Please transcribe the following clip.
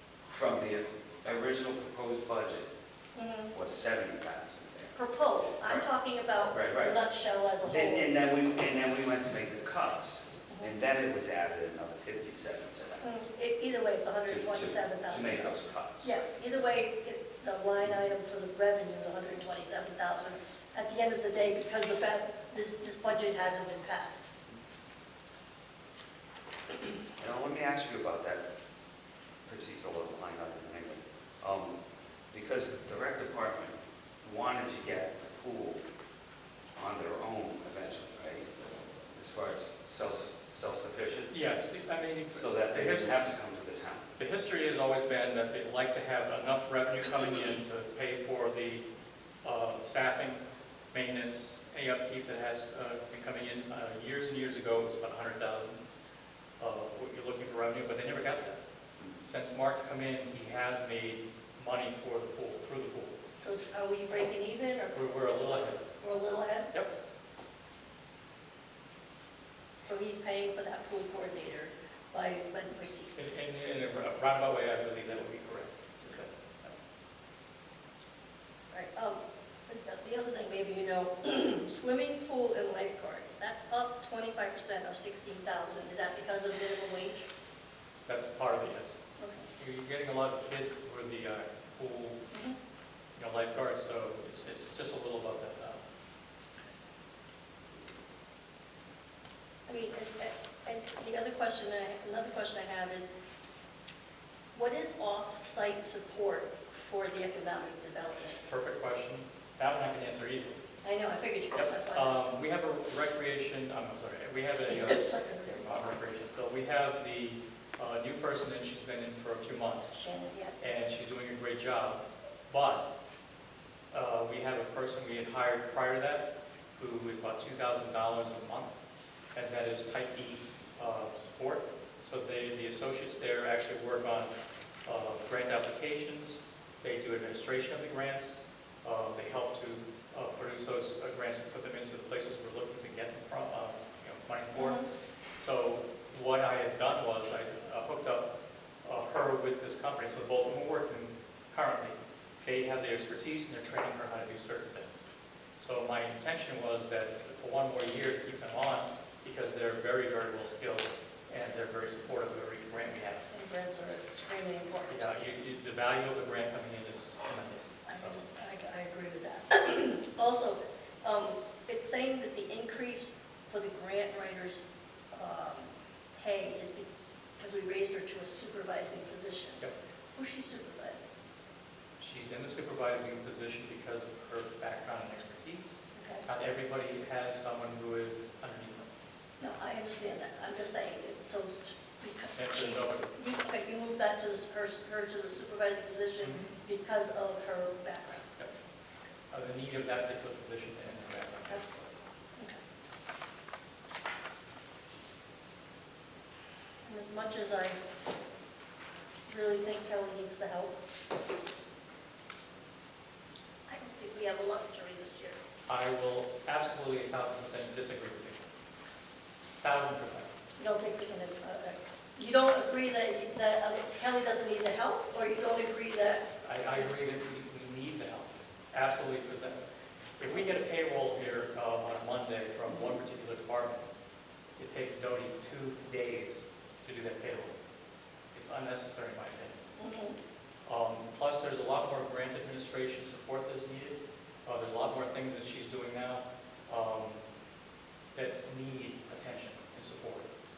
From the original proposed budget Mhm. was seventy thousand there. Proposed, I'm Right. talking about Right, the right. nutshell as a And, whole. and then we, and then we went to make the cuts, and then it was added another fifty-seven to that. Mhm. E- Either way, it's to- hundred to- and twenty-seven thousand. To make those cuts. Yes, either way, it- the line item for the revenue is 127,000 at the end of the day because the, ba- this, this budget hasn't been passed. Now, let me ask you about that particular line item anyway. Um, Because the rec department wanted to get the pool on their own eventually, right? As far as self, self-sufficient, Yes, I mean, it's- so that they didn't have to come to the town. the history has always been that they'd like to have enough revenue coming in to pay for the uh, staffing, maintenance, any upkeep that has uh, been coming in. Uh, Years and years ago, it was about 100,000, uh, what you're looking for revenue, but they never got that. Since Mark's come in, he has made money for the pool, through the pool. So are we breaking even or We're- We're a little ahead. we're a little ahead? Yep. So he's paying for that pool coordinator by, by the receipts. In- In in a roundabout way, I believe that would be correct. Just that. Right, um, the- the other thing, maybe you know, swimming pool and lifeguards, that's up 25% of 16,000. Is that because of minimum wage? That's part of it, yes. Okay. You're getting a lot of kids for the uh, pool Mhm. you know, lifeguard, so it's, it's just a little above that uh, now. I mean, and- and and the other question, I- another question I have is, what is off-site support for the economic development? Perfect question. That one I can answer easily. I know, I figured you would, that's Yep. why. I Um, we have a recreation, I'm sorry, we have a, uh, asked. yeah, not recreation still, we have the, uh, new person and she's been in for a few months Shannon, yeah. and she's doing a great job. But, uh, we have a person we had hired prior to that who is about two thousand dollars a month and that is type E, uh, support. So they, the associates there actually work on uh, grant applications, they do administration of the grants, uh, they help to uh, produce those uh, grants and put them into the places we're looking to get them from, uh, you know, monies for. So what I had done was I uh, hooked up uh, her with this company, so both of them are working currently. They have the expertise and they're training her how to do certain things. So my intention was that for one more year, to keep them on because they're very, very well skilled and they're very supportive of every grant we have. And grants are extremely important. Yeah, you, you, the value of the grant coming in is tremendous, I, so. I I agree with that. Also, um, it's saying that the increase for the grant writers' um, pay is because we raised her to a supervising position. Yep. Who's she supervising? She's in the supervising position because of her background and expertise. Okay. Not everybody has someone who is underneath them. No, I understand that, I'm just saying, it- so, because That's she, a double. you, okay, you moved that to her, her to the supervising position Mm-hmm. because of her background. Uh, The need of that particular position and her background. Okay. And as much as I really think Kelly needs the help, I don't think we have a luxury this year. I will absolutely a thousand percent disagree with you. Thousand percent. You don't think we can, uh, uh, you don't agree that, you- that uh, Kelly doesn't need the help, or you don't agree that I, I agree that we, we need the help, absolutely present. If we get a payroll here uh, on Monday from one particular department, it takes Doty two days to do that payroll. It's unnecessary, in my Mhm. opinion. Um, Plus, there's a lot more grant administration support that's needed. Uh, There's a lot more things that she's doing now um, that need attention and support.